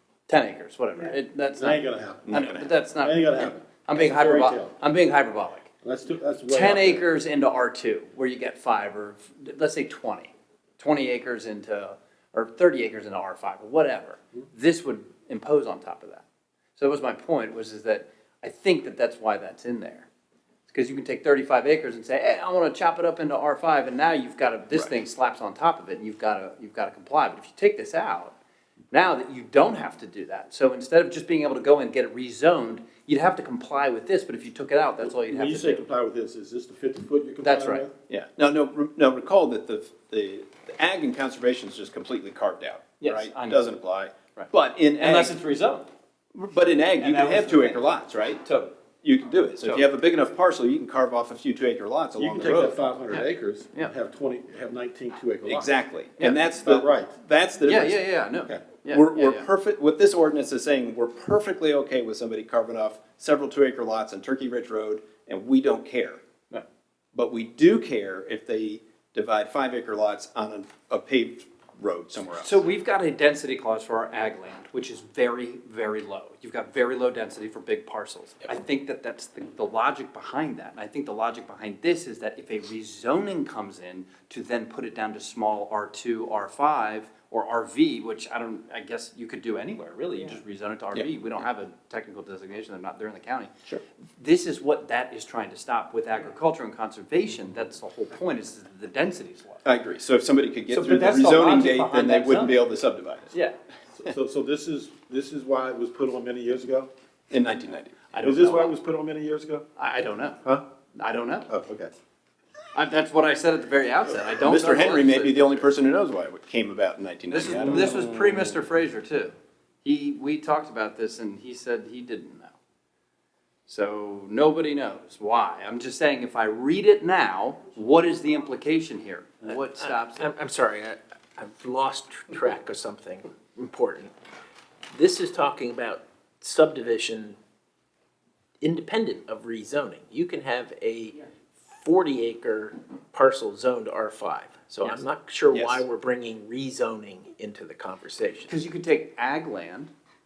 Ten acres, whatever. It, that's it not. ain't gonna happen. I know, but that's not. Ain't gonna happen. I'm being That's a fairy hyperbolic, tale. I'm being hyperbolic. That's, too- that's way. out ten there. acres into R two, where you get five, or let's say 20, 20 acres into, or thirty acres into R five, or whatever. Mm-hmm. This would impose on top of that. So that was my point, was is that I think that that's why that's in there. Because you can take thirty-five acres and say, hey, I wanna chop it up into R five, and now you've got a, this thing slaps on top of it, and you've gotta, you've gotta comply. But if you take this out, now that you don't have to do that, so instead of just being able to go and get it rezoned, you'd have to comply with this, but if you took it out, that's all you'd have When to you do. say comply with this, is this the fifty foot you're complying with? That's right. Yeah, no, no, re- no, recall that the, the the ag and conservation is just completely carved out, Yes, right? I know. Doesn't apply. Right. But in Unless ag, it's rezoned. but in ag, you And that can was have the two thing. acre lots, right? Totally. You can do it. So if Totally. you have a big enough parcel, you can carve off a few two acre lots You can along the take that road. five hundred acres, Yeah. and have twenty, have nineteen two acre lots. Exactly. Yeah. And that's About the, right. that's the Yeah, difference. yeah, yeah, no. Okay. Yeah, We're, yeah, we're yeah. perfect, what this ordinance is saying, we're perfectly okay with somebody carving off several two acre lots on Turkey Ridge Road, and we don't care. Right. But we do care if they divide five acre lots on a a paved road somewhere else. So we've got a density clause for our ag land, which is very, very low. You've got very low density for big parcels. I think that that's the, the logic behind that. And I think the logic behind this is that if a rezoning comes in to then put it down to small R two, R five, or RV, which I don't, I guess you could do anywhere, really. You just rezone it to RV. We don't have a technical designation. They're not, they're in the county. Sure. This is what that is trying to stop with agriculture and conservation. That's the whole point is the density is low. I agree. So if somebody could So, get but through the that's the rezoning logic date, then behind they that wouldn't be zone. able to subdivide it Yeah. So, so this is, this is why it was put on many years ago? in nineteen ninety. I don't Is this know. why it was put on many years ago? I, I don't know. Huh? I don't know. Oh, okay. I, that's what I said at the very outset. I don't. know Mr. Henry may be honestly. the only person who knows why it came about in nineteen This ninety. is this was pre Mr. Fraser too. He we talked about this and he said he didn't know. So nobody knows why. I'm just saying if I read it now, what is the implication here? What stops it? I'm, I'm sorry, I, I've lost tr- track of something important. This is talking about subdivision independent of rezoning. You can have a forty acre parcel zoned R five. So I'm not sure why Yes. we're bringing rezoning into the conversation. Because you could take ag land.